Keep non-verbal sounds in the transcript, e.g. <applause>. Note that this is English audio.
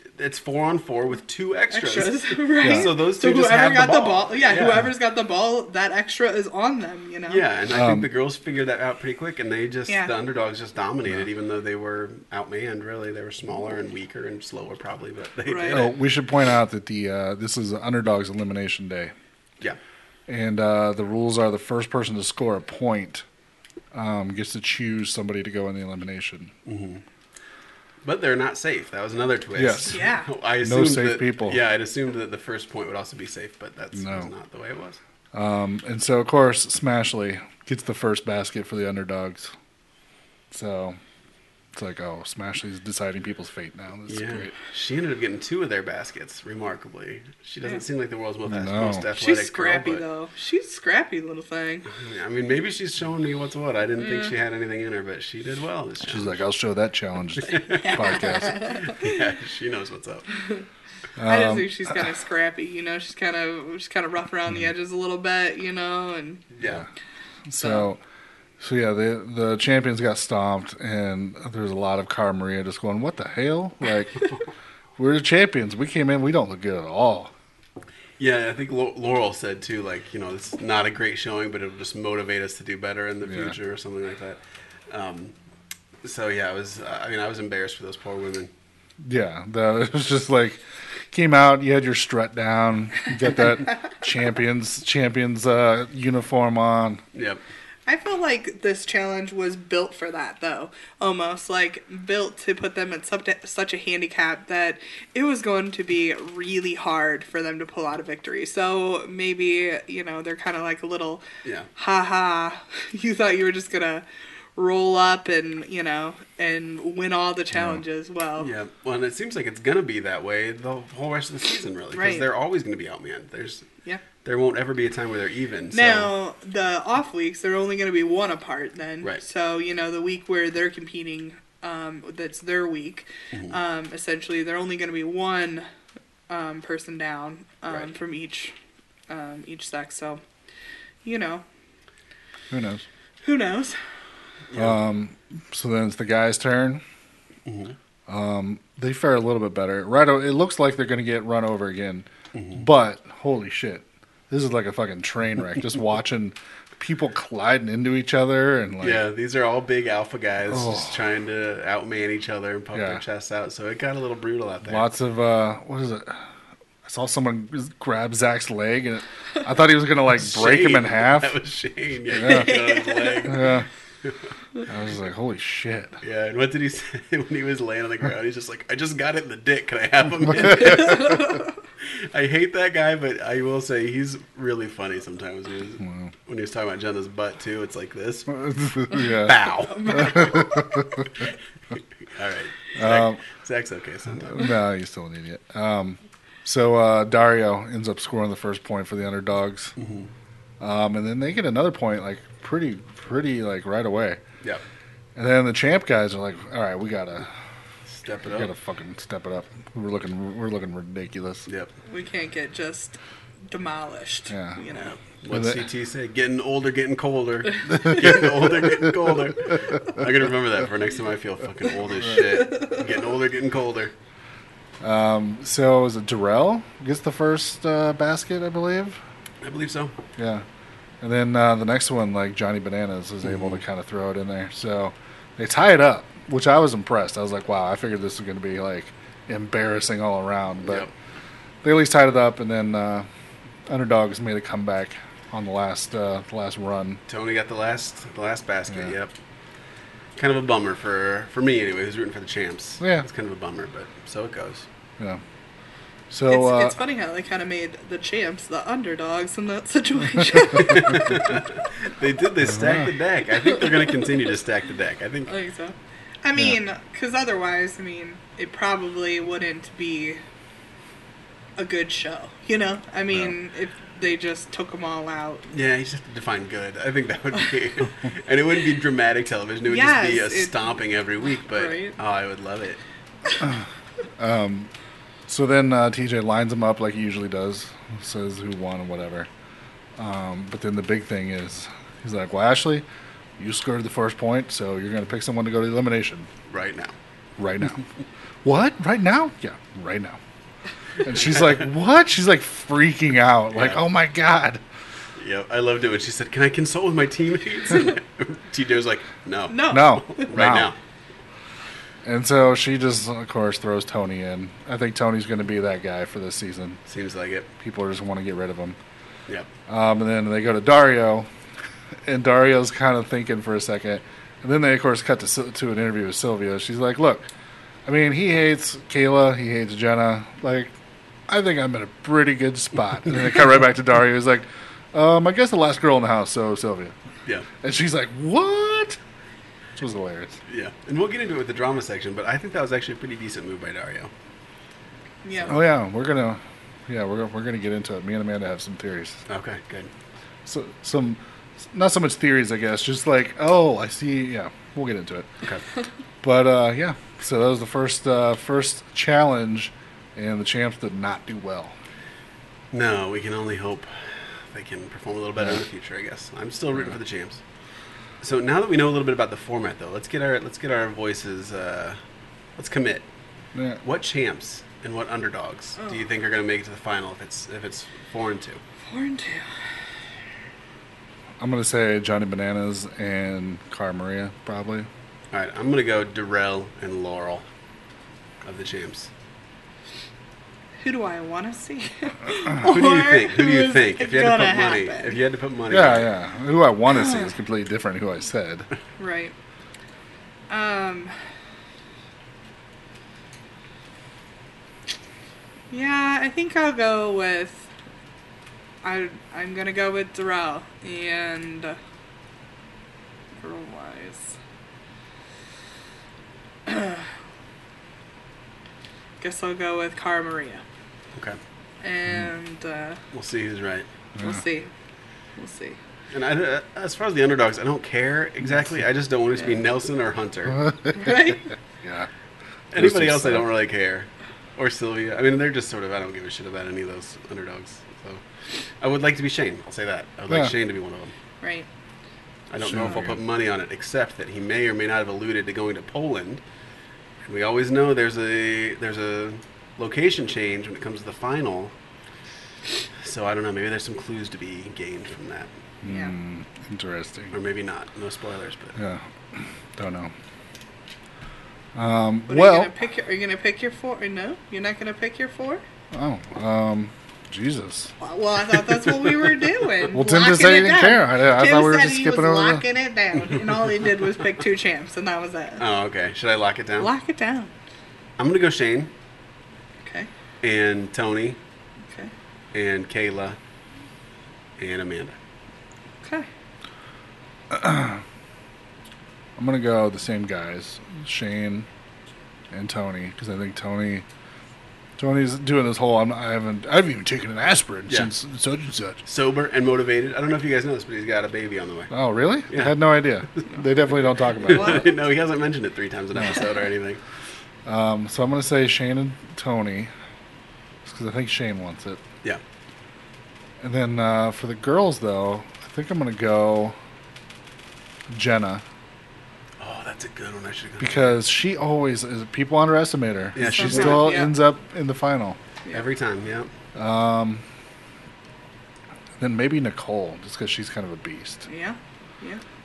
it's four on four with two extras. extras, <laughs> right? Yeah. So those two just have the got ball. yeah, Yeah. whoever's got the ball, that extra is on them, you know. Yeah, and I Um, think the girls figured that out pretty quick, and they just Yeah. the underdogs just dominated, even though they were outmanned. Really, they were smaller and weaker and slower, probably, but they Right. did Oh, it. we should point out that the uh, this is the underdogs elimination day, Yeah, and uh, the rules are the first person to score a point um, gets to choose somebody to go in the elimination. but they're not safe. That was another Yes. twist. Yeah. <laughs> I assumed safe that- people. Yeah, I'd assumed that the first point would also be safe, but that's No. was not the way it was. And so, of course, Smashley gets the first basket for the underdogs. So it's like, oh, Smashley's deciding people's fate now. This is yeah, great. she ended up getting two of their baskets. Remarkably, she doesn't Yeah. seem like the world's most, No. most athletic. She's girl, scrappy but- though. She's scrappy little thing. I mean, maybe she's showing me what's what. I didn't Mm. think she had anything in her, but she did well. This She's she's like, I'll show that challenge podcast. <laughs> yeah, she knows what's up. I Um, just think she's kind of scrappy, you know. She's kind of she's kind of rough around mm. the edges a little bit, you know. And Yeah, So, so yeah, the the champions got stomped, and there's a lot of Cara Maria just going, "What the hell?" Like, We're the champions. We came in. We don't look good at all. Yeah, I think Lau- Laurel said too, like, you know, it's not a great showing, but it'll just motivate us to do better in the Yeah. future or something like that. Um, so yeah, I was, I mean, I was embarrassed for those poor women. Yeah, that <laughs> it was just like came out. You had your strut down. You got that champions champions uh, uniform on. Yep. I felt like this challenge was built for that, though. Almost like built to put them in sub- such a handicap that it was going to be really hard for them to pull out a victory. So maybe, you know, they're kind of like a little, Yeah. ha ha, <laughs> you thought you were just going to roll up and, you know, and win all the challenges. Well, Yeah. Well, and it seems like it's gonna be that way the whole rest of the season, really, because Right. they're always gonna be outmanned. There's, yeah. there won't ever be a time where they're even. So. Now the off weeks they're only going to be one apart then. Right. So you know the week where they're competing, um, that's their week. Um, essentially, they're only going to be one um, person down um, Right. from each um, each sex. So you know Who knows? who knows. So then it's the guy's turn. Um, they fare a little bit better. Right, o- it looks like they're going to get run over again. But holy shit, this is like a fucking train wreck. Just watching people colliding into each other and like Yeah, these are all big alpha guys Oh. just trying to outman each other and pump Yeah. their chests out. So it got a little brutal out there. lots of uh, what is it? I saw someone grab Zach's leg and it, I thought he was going to like break him in Shane. <laughs> half. That was Shane. Yeah, he got his leg. yeah. I was like, holy shit. <laughs> Yeah, and what did he say <laughs> when he was laying on the ground? He's just like, I just got it in the dick. Can I have <laughs> him? I hate that guy, but I will say he's really funny sometimes. He was- When he was talking about Jenna's butt, too, it's like <laughs> this. yeah. Bow. <laughs> All right. Um, Zach, Zach's okay sometimes. No, you're still an idiot. Um, so uh, Dario ends up scoring the first point for the underdogs, um, and then they get another point like pretty, pretty like right away. Yeah. And then the champ guys are like, "All right, we gotta, Step it we gotta up. fucking step it up. We're looking, we're looking ridiculous." Yep. We can't get just demolished. Yeah. You know. What's that- CT say? Getting older, getting colder. getting older, getting colder. I'm going to remember that for next time I feel fucking old as shit. Getting older, getting colder. So is it Darrell gets the first uh, basket, I believe. I believe so. Yeah, and then uh, the next one, like Johnny Bananas, is able to kind of throw it in there. So they tie it up, which I was impressed. I was like, "Wow, I figured this was going to be like embarrassing all around," but. Yep. they at least tied it up, and then uh, underdogs made a comeback on the last uh, the last run. Tony got the last the last basket. Yeah. Yep. Kind of a bummer for for me anyway. Who's rooting for the champs? Yeah. it's kind of a bummer, but so it goes. You know. So It's, uh, it's funny how they kind of made the champs the underdogs in that <laughs> situation. They did. They stacked the deck. I think they're going to continue to stack the deck. I think. I think so. I mean, because otherwise, I mean, it probably wouldn't be a good show, you know? I mean, if they just took them all out. Yeah, you just have to define good. I think that would <laughs> be, and it wouldn't be dramatic television. It would just be a Yes, it- stomping every week. But Right. oh, I would love it. so then uh, TJ lines them up like he usually does, says who won and whatever. Um, but then the big thing is he's like, "Well, Ashley, you scored the first point, so you're going to pick someone to go to elimination Right now, right now." what? Right now? Yeah, right now. And she's like, "What?" She's like freaking out, like, Yeah. "Oh my god." yeah, I loved it when she said, "Can I consult with my teammates?" <laughs> TJ was like, "No, No. No, right now." And so she just, of course, throws Tony in. I think Tony's going to be that guy for this season. Seems like it. People just want to get rid of him. Yep. Um, and then they go to Dario, and Dario's kind of thinking for a second. And then they, of course, cut to, Syl- to an interview with Sylvia. She's like, Look, I mean, he hates Kayla, he hates Jenna. Like, I think I'm in a pretty good spot. And then they cut right back to Dario. He's like, um, I guess the last girl in the house, so Sylvia. Yeah. And she's like, What? Which was hilarious. Yeah, and we'll get into it with the drama section, but I think that was actually a pretty decent move by Dario. Yeah. Oh yeah, we're gonna, yeah, we're we're gonna get into it. Me and Amanda have some theories. Okay, good. So some, not so much theories, I guess. Just like, oh, I see. Yeah, we'll get into it. Okay. But uh, yeah, so that was the first uh, first challenge, and the champs did not do well. no, we can only hope they can perform a little better in the future. I guess I'm still rooting for the champs. So now that we know a little bit about the format, though, let's get our let's get our voices. Uh, let's commit. Yeah. What champs and what underdogs do you think are going to make it to the final if it's if it's four and two? Four and two. I'm gonna say Johnny Bananas and Car Maria probably. All right, I'm going to go Darrell and Laurel of the champs. Who do I want to see? <clears throat> Who do you think? Who do you think? If you had to put money, happen? if you had to put money, Yeah, yeah. Who I want to see is completely different. Who I <laughs> said. Right. Um. Yeah, I think I'll go with. I I'm gonna go with Darrell and. Girl wise. <clears throat> Guess I'll go with Cara Maria, Okay, and uh, we'll see who's right. we'll see, we'll see. And I, uh, as far as the underdogs, I don't care exactly. I just don't want it to be Nelson or Hunter. Right? Yeah. Anybody Those else, I two don't really care. Or Sylvia. I mean, they're just sort of. I don't give a shit about any of those underdogs. So, I would like to be Shane. I'll say that. I would Yeah. like Shane to be one of them. right. I don't know if I'll put money on it, except that he may or may not have alluded to going to Poland. And we always know there's a there's a location change when it comes to the final. So I don't know. Maybe there's some clues to be gained from that, Yeah. Interesting. or maybe not. No spoilers, but Yeah. Don't know. Um, What, are you well, gonna pick your, are you gonna pick your four? No, you're not gonna pick your four. oh, um, Jesus. Well, well, I thought that's what we were doing. Well, Tim just locking said he it didn't down. care. I- I Tim thought we were said just he skipping was over the- locking it down, and all he did was pick two champs, and that was it. oh, okay. Should I lock it down? Lock it down. I'm gonna go Shane Okay. and Tony Okay. and Kayla and Amanda. Okay. I'm gonna go the same guys, Shane and Tony, because I think Tony, Tony's doing this whole. I'm, I haven't, I haven't even taken an aspirin Yeah. since such and such. Sober and motivated. I don't know if you guys know this, but he's got a baby on the way. Oh, really? Yeah. I had no <laughs> idea. They definitely don't talk about it. <laughs> no, he hasn't mentioned it three times an episode or anything. Um, so I'm gonna say Shane and Tony, because I think Shane wants it. Yeah. And then uh, for the girls, though, I think I'm gonna go Jenna Oh, that's a good one. I should have gone. because she always is. People underestimate her. Yeah, she she's still not- yeah. ends up in the final. Every time, yeah. Then maybe Nicole, just because she's kind of a beast. Yeah. Yeah.